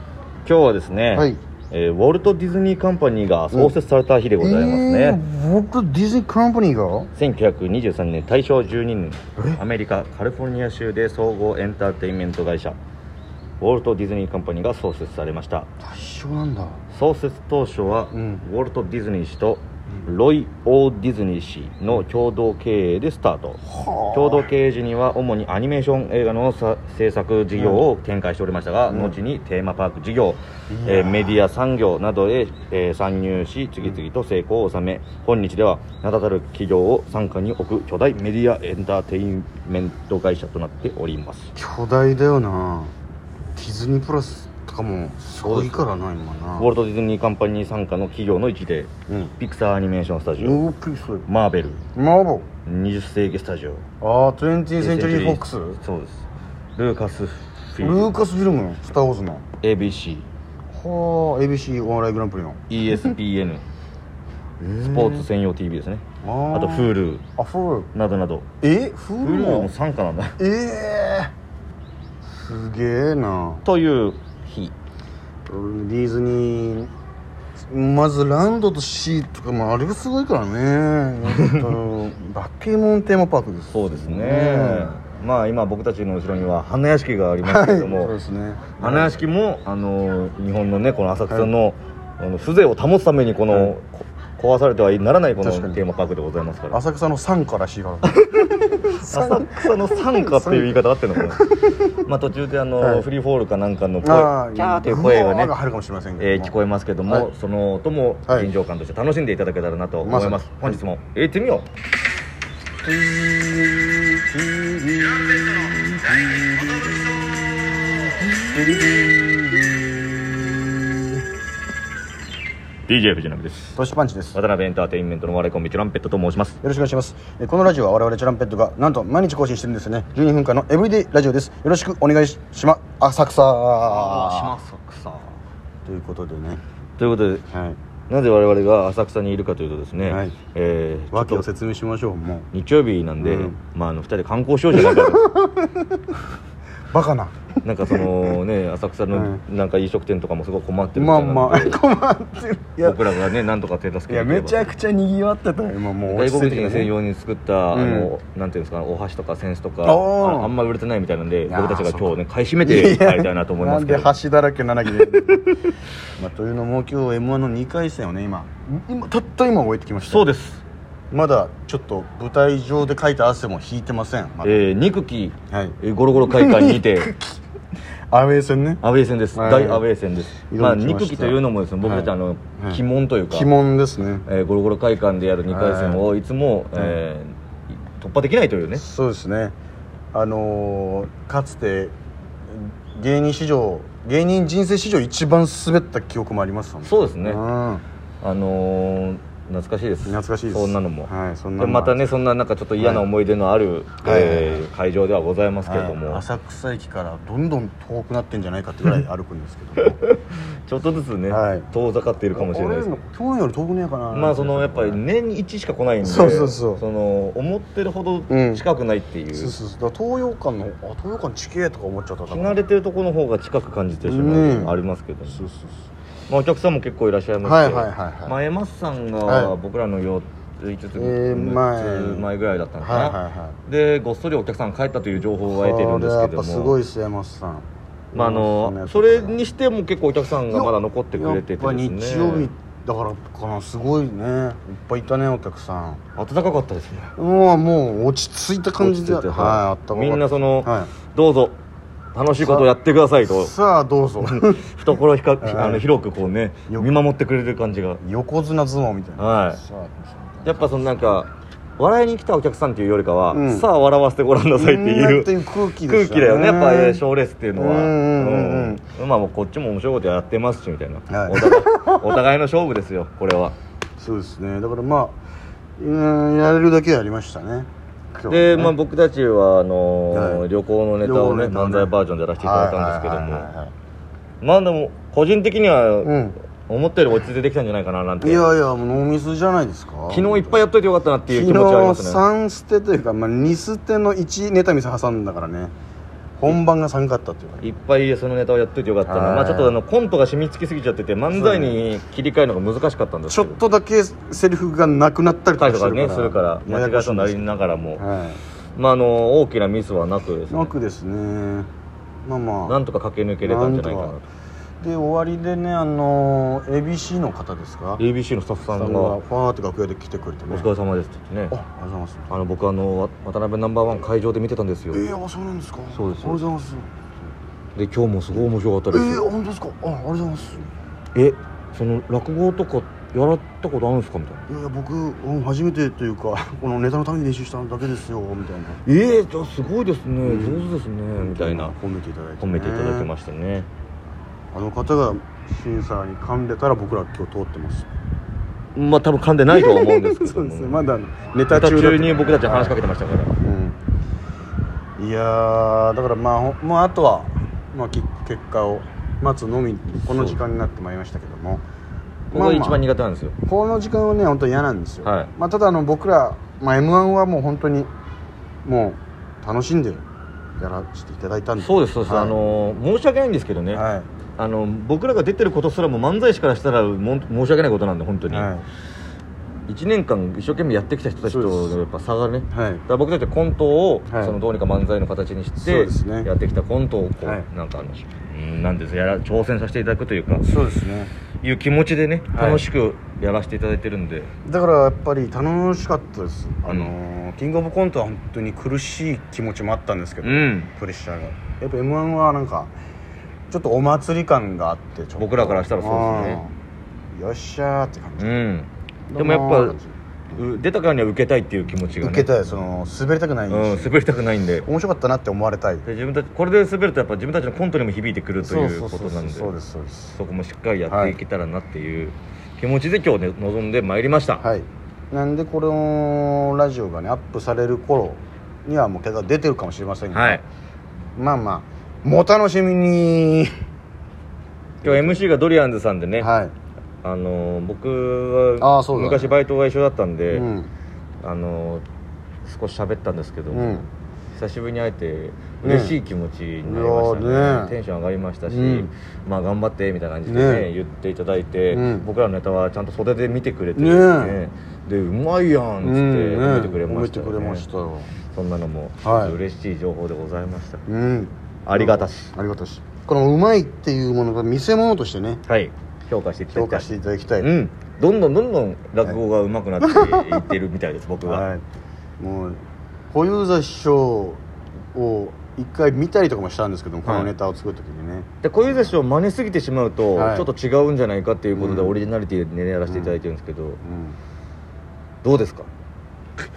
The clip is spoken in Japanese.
今日はですね、はいえーウォルト・ディズニー・カンパニーが創設された日でございますえね、ー、ウォルト・ディズニー・カンパニーが1923年大正12年アメリカカリフォルニア州で総合エンターテインメント会社ウォルト・ディズニー・カンパニーが創設されました大正なんだ創設当初は、うんウォルト・ディズニー氏とロイ・オー・ディズニー氏の共同経営でスタート共同経営時には主にアニメーション映画のさ制作事業を展開しておりましたが、後にテーマパーク事業、えーメディア産業などへ、えー参入し次々と成功を収め本日では名だたる企業を傘下に置く巨大メディアエンターテインメント会社となっております巨大だよなディズニープラスとかもすごいからな今なウォルト・ディズニーカンパニー傘下の企業の一例うんピクサーアニメーションスタジオ、ノーピースマーベルマーボ20世紀スタジオああ20センチュリー・フォックスルそうですルーカスフィルーカスフィルムスター・ウォーズの ABC はあ ABC お笑いグランプリの ESPN スポーツ専用 TV ですねあーあと Hulu あフルなどなどえフ Hulu ルもも傘下なんだええすげえなという日うんディズニーまずランドとシーとかもあれがすごいからねえっとバケモンテーマパークですそうですねまあ今僕たちの後ろには花屋敷がありますけれどそうもですね花屋敷もあの日本のねこの浅草のあの風情を保つためにこのこ壊されてはならないこの確かにテーマパークでございますから浅草の傘下らしいから浅草の参加っていう言い方あってんのか なまあ途中であの、はいフリーフォールかなんかの声キあャあーっていう声がねうわー、入るかもしれませんけど、えー聞こえますけども、はいその音もはい臨場感として楽しんでいただけたらなと思いままさす、に本日も行ってみよう DJ 藤波ですトシパンチですよ渡辺エンターテインメントのお笑いコンビトランペットと申しますろしくお願いしますえーこのラジオは我々チャランペットがなんと毎日更新してるんですよね12分間のエブリデイラジオですよろしくお願いしま浅草島草ということでねということではいなぜ我々が浅草にいるかというとですね、はいえーちょっ訳とを説明しましょうもう日曜日なんで、うんまあ、あの2人で観光しようじゃないかと バカななんかそのね浅草のうなんか飲食店とかもすごい困ってるみまたあいなまのあで、困ってるいや僕らがねなんとか手助けでいやきればめちゃくちゃにぎわってたよ今もう外国人にが専用に作った、うんあのなんていうんですかお箸とか扇子とかあーああんま売れてないみたいなんでいやー僕たちが今日ね買い占めて帰りたいなと思いますけどなんで橋だらけならきで、 まあ、というのも今日 m 1の2回戦をね今今たった今終えてきましたそうです、まだちょっと舞台上でかいた汗も引いてません、まだえー、肉木はいえーゴロゴロ会館にてアウェー戦ねアウェー戦です、はい大アウェー戦です挑んできましたまあ肉木というのもですね僕たちあの、はい鬼門というか鬼門ですねえーゴロゴロ会館でやる2回戦をいつも、えー突破できないというねそうですねあのーかつて芸人史上芸人人生史上一番滑った記憶もありますもんそうですねうんあのー懐かしいです懐かしいですそんなのも、はいそんなでのもまたねそんななんかちょっと嫌な思い出のある、えー会場ではございますけれども、はい浅草駅からどんどん遠くなってんじゃないかってぐらい歩くんですけどもちょっとずつね、はい遠ざかっているかもしれないです俺らの去年より遠くねえかなまあそのやっぱり年に1しか来ないんでそうそうそうその思ってるほどうん近くないっていう、そうそうそうだから東洋館のあ東洋館地形とか思っちゃった離れてるところの方が近く感じてしまうのねがありますけど、そうそうそうまあ、お客さんも結構いらっしゃいまして、はいはいはいはいまあ、エマスさんはがい僕らの4つ5つ、えー6つ前ぐらいだったのかな、はいはいはでごっそりお客さん帰ったという情報を得てるんですやけっどもぱすごいです山本さんまあ、あ山の本さそんのやれつにしても結構お客さんがまだ残ってくれてやってぱです日ね曜日だからかなすごいねいっぱいいたねお客さん暖かかったですねうわもう落ち着いた感じで落ち着いてはいあったかかったみんなその、はどうぞ楽しいことをやってくださいといさあどうぞ懐ひか、はいあの広くこうねよ見守ってくれてる感じが横綱相撲みたいなはいさあやっぱそのなんか笑いに来たお客さんっていうよりかは、うんさあ笑わせてごらんなさいっていなうんていう空気で空す気だよねやっぱああいうょ賞レースっていうのはうんうんうんうんうんまあもうこっちも面白いことやってますしみたいな、はいお互いお互いの勝負ですよこれはそうですねだからまあうーんやれるだけやりましたね今日で、まあ、ね僕たちはあのーはい旅行のネタをね旅行のネタを漫ね才バージョンでやらせていただいたんですけども、はいはいはいはいまあでも個人的には、うん思ったより落ち着いてできたんじゃないかななんていやいやもうノーミスじゃないですか昨日いっぱいやっといてよかったなっていう気昨日持ちはありますね3捨てというか、まあ、2捨ての1ネタミス挟んだからね本番が寒かったっていうかねいっぱいそのネタをやっといてよかったな、はいまあ、ちょっとあのコントが染みつきすぎちゃってて漫才に切り替えるのが難しかったんですちょけっどとだけセリフがなくなったりとタイかとしかてるからねするから間違ややいとこしないりんでながらもす、はまあ、あの大きなミスはなくですいねなくですねまあまなあんとか駆け抜けれたんじゃないかななんととで終わりでねあの ABC の方ですか ABC のスタッフささんがんフが「ァおーって楽屋で来てくれてね疲れ様です」って言ってあねありがとうございます「あの僕あの渡辺ナンバーワン会場で見てたんですよえー、あそうなんですかそうですよありがとうございますで今日もすごい面白かえったですー、よ本当ですかあありがとうございますえその落語とかやらったことあるんですか?」みたいないやいや僕、うん、初めてというか このネタのために練習しただけですよみたいな「えー、じゃあすごいですね、うん上手ですね」みたいな褒めていただいて、褒めていただきまししてねたあの方が審査に噛んでたら僕ら今日通ってますまあ多分噛んでないとは思うんですけど そうですねもまだネネタタ中だ中に僕たちは話しかけてましたからうんいやーだからまあほまああとは、まあ、き結果を待つのみこの時間になってまいりましたけどもここが一番まあ苦手なんですよまあこの時間はね本当に嫌なんですよ、はいまあ、ただあの僕ら、まあ、m 1はもう本当にもう楽しんでやらせていただいたんでそうですそうです、はいあのー申し訳ないんですけどね、はあの僕らが出てることすらも漫才師からしたらもん申し訳ないことなんで本当いに、は1年間一生懸命やってきた人たちとそうですのやっぱ差がねい、はいだから僕たちはコントを、はいそのどうにか漫才の形にしそうて、ですねやってきたコントをこう、はいなんかあのうんなんですやら挑戦させていただくというかそうですねいう気持ちでねはい楽しくやらせていただいてるんで、だからやっぱり楽しかったですあのー、キングオブコントは本当に苦しい気持ちもあったんですけど、うんプレッシャーがやっぱ m 1はなんかちょっとお祭り感があってちょっと僕らからしたらそうですねうんよっしゃーって感じ、うんでもやっぱぱう出たからには受けたいっていう気持ちが、ね、受けたいその滑りたくないし、うん、滑りたくないんでで面白かったなって思われたい自分たちこれで滑るとやっぱ自分たちのコントにも響いてくるということなんでそうですそうですそこもしっかりやっていけたらなっていう気持ちで今日ね臨んでまいりました、はいなんでこのラジオがねアップされる頃にはもう結果出てるかもしれませんが、はい、まあまあもう楽しみに今日 MC がドリアンズさんでね、はいあのー僕あはーそうだね昔バイトが一緒だったんで、うんあのー少し喋ったんですけど、うん久しぶりに会えて嬉しい気持ちになりましたねいやーねテンション上がりましたし、うんまあ頑張ってみたいな感じでねね言っていただいて、うん僕らのネタはちゃんと袖で見てくれてねですねでうまいやんっつってうん褒めてくれましたね褒めてよくれねましたよそんなのもはい嬉しい情報でございました、うんありがたしありがたしこのうまいっていうものが見せ物としてねはい評価していただ評きた価いしていただきたい、うんどんどんどんどん落語が上手くなっていってるみたいです、僕は、はいもう小遊三師匠を一回見たりとかもしたんですけどもこはのいネタを作る時にね、で小遊三師匠を真似すぎてしまうと、はいちょっと違うんじゃないかっていうことで、うんオリジナリティで、ね、やらせていただいてるんですけど、うん、どうですか、